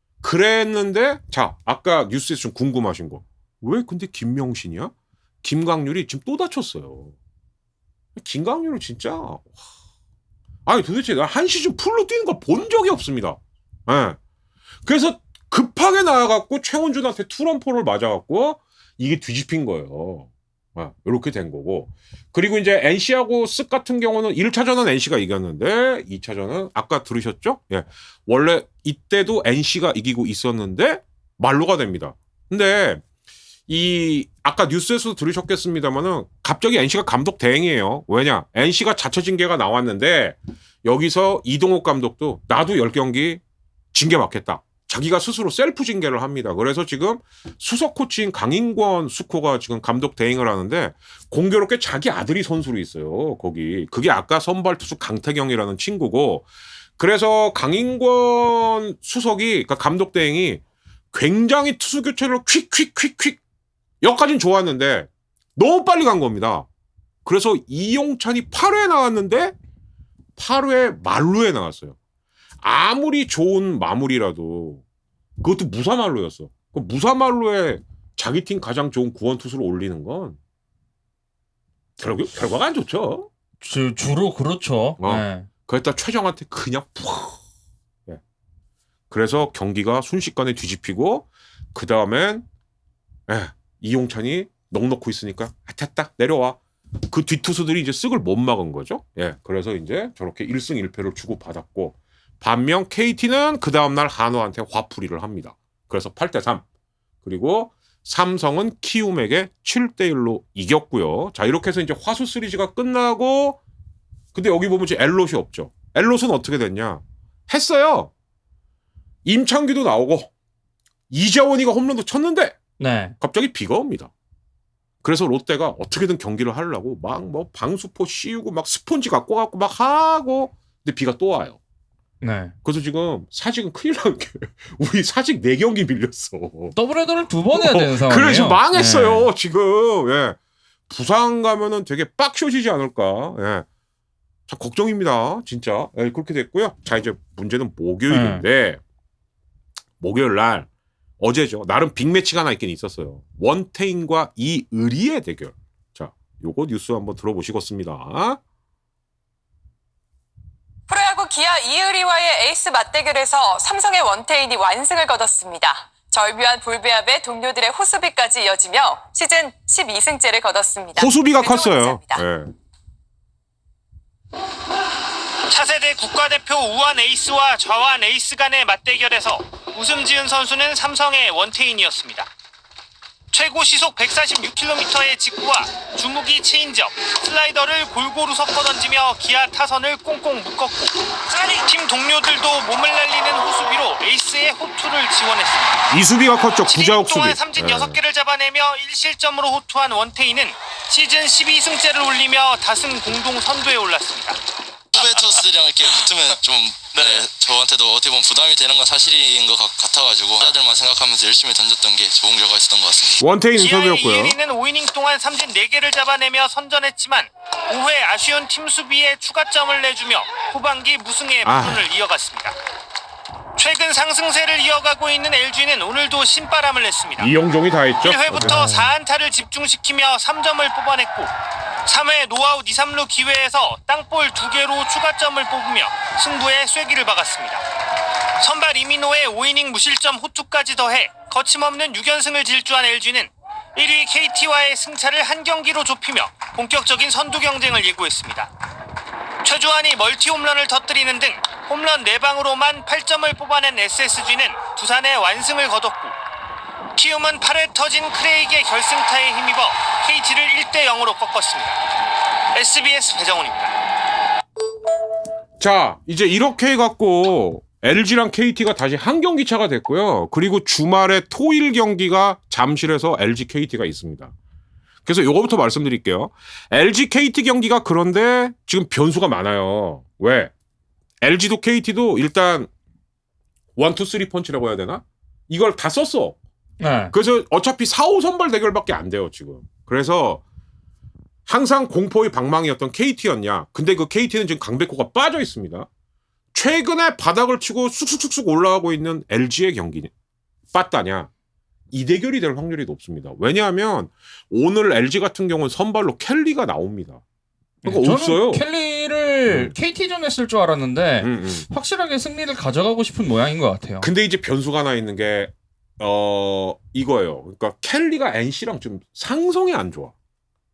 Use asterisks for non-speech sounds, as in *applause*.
그랬는데 자 아까 뉴스에서 좀 궁금하신 거 왜 근데 김명신이야? 김강률이 지금 또 다쳤어요. 김강률은 진짜 와. 아니 도대체 나 한 시즌 풀로 뛰는 걸 본 적이 없습니다. 예. 그래서 급하게 나와갖고 최원준한테 투런포를 맞아갖고 이게 뒤집힌 거예요. 이렇게 된 거고. 그리고 이제 NC하고 쓱 같은 경우는 1차전은 NC가 이겼는데 2차전은 아까 들으셨죠? 예. 원래 이때도 NC가 이기고 있었는데 말로가 됩니다. 근데 이 아까 뉴스에서도 들으셨겠습니다만은 갑자기 NC가 감독 대행이에요. 왜냐? NC가 자처 징계가 나왔는데 여기서 이동욱 감독도 나도 10경기 징계 맞겠다. 자기가 스스로 셀프 징계를 합니다. 그래서 지금 수석 코치인 강인권 수코가 지금 감독 대행을 하는데 공교롭게 자기 아들이 선수로 있어요. 거기. 그게 아까 선발 투수 강태경이라는 친구고 그래서 강인권 수석이 그러니까 감독 대행이 굉장히 투수 교체를 퀵퀵퀵퀵 여기까진 좋았는데 너무 빨리 간 겁니다. 그래서 이용찬이 8회 나왔는데 8회 말루에 나왔어요. 아무리 좋은 마무리라도 그것도 무사말루였어. 그 무사말루에 자기 팀 가장 좋은 구원 투수를 올리는 건 결국 결과가 안 좋죠. 주, 주로 그렇죠. 어. 네. 그랬다 최정한테 그냥 푹. 예. 그래서 경기가 순식간에 뒤집히고 그 다음엔 예, 이용찬이 넉 넣고 있으니까 아, 됐다 내려와. 그 뒷투수들이 이제 쓱을 못 막은 거죠. 예. 그래서 이제 저렇게 1승 1패를 주고 받았고 반면 KT는 그 다음날 한화한테 화풀이를 합니다. 그래서 8대 3. 그리고 삼성은 키움에게 7대 1로 이겼고요. 자, 이렇게 해서 이제 화수 시리즈가 끝나고 근데 여기 보면 이제 엘롯이 없죠. 엘롯은 어떻게 됐냐? 했어요. 임창규도 나오고 이재원이가 홈런도 쳤는데 네. 갑자기 비가 옵니다. 그래서 롯데가 어떻게든 경기를 하려고 막 뭐 방수포 씌우고 막 스폰지 갖고 갖고 막 하고 근데 비가 또 와요. 네. 그래서 지금 사직은 큰일 난 게 *laughs* 우리 사직 4경기 밀렸어. 더블 헤더를 두 번 해야 되는 상황이에요. 그래 지금 망했어요 네. 지금 예 부상 가면은 되게 빡쇼지지 않을까 예. 자 걱정입니다 진짜 예, 그렇게 됐고요 자 이제 문제는 목요일인데 목요일 날 어제죠 나름 빅매치가 하나 있긴 있었어요 원태인과 이의리의 대결 자 요거 뉴스 한번 들어보시겠습니다 프로야구 기아 이의리와의 에이스 맞대결에서 삼성의 원태인이 완승을 거뒀습니다. 절묘한 볼배합에 동료들의 호수비까지 이어지며 시즌 12승째를 거뒀습니다. 호수비가 컸어요. 예. 차세대 국가대표 우한 에이스와 좌완 에이스 간의 맞대결에서 우승 지은 선수는 삼성의 원태인이었습니다. 최고 시속 146km의 직구와 주무기 체인지업, 슬라이더를 골고루 섞어 던지며 기아 타선을 꽁꽁 묶었고 팀 동료들도 몸을 날리는 호수비로 에이스의 호투를 지원했습니다. 이수비가 컸죠. 7인 부자옥 수비. 동안 삼진 예. 6개를 잡아내며 1실점으로 호투한 원태인은 시즌 12승째를 올리며 다승 공동 선두에 올랐습니다. 후배 투수들이랑 이렇게 붙으면 좀 네, 저한테도 어떻게 보면 부담이 되는 건 사실인 것 같- 같아가지고 타자들만 생각하면서 열심히 던졌던 게 좋은 결과였었던 것 같습니다. 원태인 기아의 인터뷰였고요. 이혜리는 5이닝 동안 삼진 4개를 잡아내며 선전했지만 5회 아쉬운 팀 수비에 추가점을 내주며 후반기 무승의 아. 부분을 이어갔습니다. 최근 상승세를 이어가고 있는 LG는 오늘도 신바람을 냈습니다. 이영종이 다 했죠. 1회부터 4안타를 집중시키며 3점을 뽑아냈고 3회 노아웃 2, 3루 기회에서 땅볼 2개로 추가점을 뽑으며 승부에 쐐기를 박았습니다. 선발 이민호의 5이닝 무실점 호투까지 더해 거침없는 6연승을 질주한 LG는 1위 KT와의 승차를 한 경기로 좁히며 본격적인 선두 경쟁을 예고했습니다. 최주환이 멀티 홈런을 터뜨리는 등 홈런 4방으로만 8점을 뽑아낸 SSG는 두산의 완승을 거뒀고 키움은 8회 터진 크레이의 결승타에 힘입어 KT를 1대 0으로 꺾었습니다. SBS 배정훈입니다. 자, 이제 이렇게 해갖고 LG랑 KT가 다시 한 경기 차가 됐고요. 그리고 주말에 토일 경기가 잠실에서 LG KT가 있습니다. 그래서 요거부터 말씀드릴게요. LG KT 경기가 그런데 지금 변수가 많아요. 왜? LG도 KT도 일단 원투 쓰리 펀치라고 해야 되나? 이걸 다 썼어. 네. 그래서 어차피 4, 5 선발 대결밖에 안 돼요, 지금. 그래서 항상 공포의 방망이였던 KT였냐. 근데 그 KT는 지금 강백호가 빠져 있습니다. 최근에 바닥을 치고 쑥쑥쑥쑥 올라가고 있는 LG의 경기 빠따냐. 이 대결이 될 확률이 높습니다. 왜냐하면 오늘 LG 같은 경우는 선발로 켈리가 나옵니다. 그러니까 저는 없어요. 켈리를 음. KT전 했을 줄 알았는데 음, 음. 확실하게 승리를 가져가고 싶은 모양인 것 같아요. 근데 이제 변수가 하나 있는 게, 어, 이거예요. 그러니까 켈리가 NC랑 좀 상성이 안 좋아.